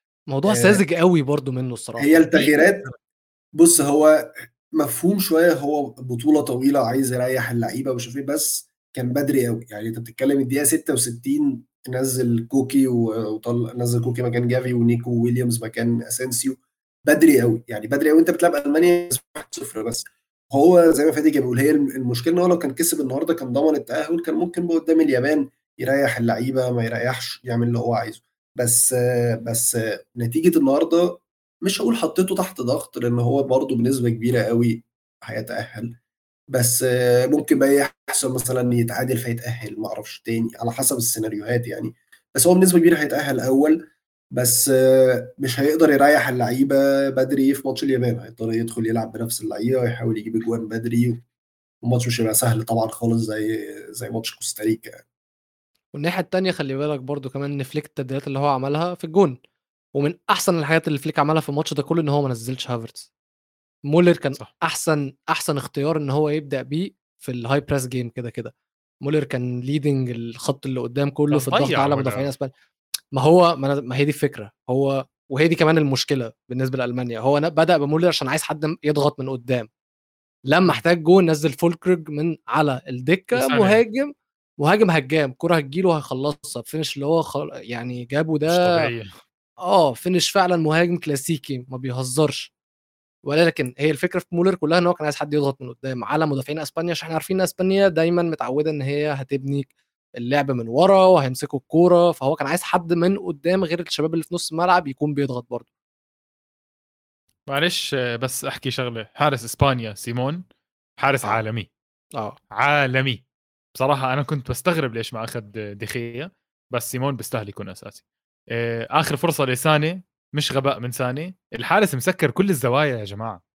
موضوع آه، ساذج قوي برضو منه الصراحة. هي التغييرات بص هو مفهوم شوية هو بطولة طويلة وعايز يريح اللعيبة ومش عارف إيه بس كان بدري قوي. يعني أنت بتتكلم الدقيقة 66 نزل كوكي و- وطل نزل كوكي مكان جافي ونيكو ويليامز مكان أسينسيو. بدري قوي. يعني بدري قوي. انت بتلعب ألمانيا 1-0 بس. هو زي ما فادي كان بيقول هي الم- المشكلة إن هو لو كان كسب النهارده كان ضمن التأهل كان ممكن بقى قدام اليابان يريح اللعيبة ما يريحش يعمل اللي هو عايزه. بس بس نتيجة النهارده مش هقول حطيته تحت ضغط لأن هو برضه بنسبة كبيرة قوي هيتأهل. بس ممكن بقى يحصل مثلا يتعادل فيتأهل ما أعرفش تاني على حسب السيناريوهات يعني. بس هو بنسبة كبيرة هيتأهل أول. بس مش هيقدر يريح اللعيبة بدري في ماتش اليابان. هيضطر يدخل يلعب بنفس اللعيبة ويحاول يجيب اجوان بدري. والماتش مش هيبقى سهل طبعا خالص زي زي ماتش كوستاريكا يعني. والناحية الثانية خلي بالك برضو كمان إن فليك التبديلات اللي هو عملها في الجون. ومن أحسن الحاجات اللي فليك عملها في الماتش ده كله إن هو ما نزلش هافرتز. مولر كان صح. أحسن أحسن اختيار إن هو يبدأ بيه في الهاي بريس جيم كده كده. مولر كان ليدنج الخط اللي قدام كله في الضغط على مدافعين أسبانيا. ما هو ما هي دي الفكرة. هو وهي دي كمان المشكلة بالنسبة لألمانيا. هو بدأ بمولر عشان عايز حد يضغط من قدام. لما احتاج جون نزل فولكرج من على الدكة مهاجم مهاجم هجام. كرة هتجيله هيخلصها فينش اللي هو خل... يعني جابه ده آه فينش فعلا مهاجم كلاسيكي ما بيهزرش. ولكن هي الفكرة في مولر كلها إن هو كان عايز حد يضغط من قدام على مدافعين إسبانيا عشان إحنا عارفين إن إسبانيا دايما متعودة إن هي هتبني اللعب من ورا وهيمسكوا الكورة فهو كان عايز حد من قدام غير الشباب اللي في نص الملعب يكون بيضغط برضه. معلش بس أحكي شغلة. حارس إسبانيا سيمون حارس آه. عالمي. آه. عالمي. بصراحة أنا كنت بستغرب ليش ما أخذ دخية بس سيمون بيستاهل يكون أساسي. آه، آخر فرصة لساني مش غباء من ساني. الحارس مسكر كل الزوايا يا جماعة.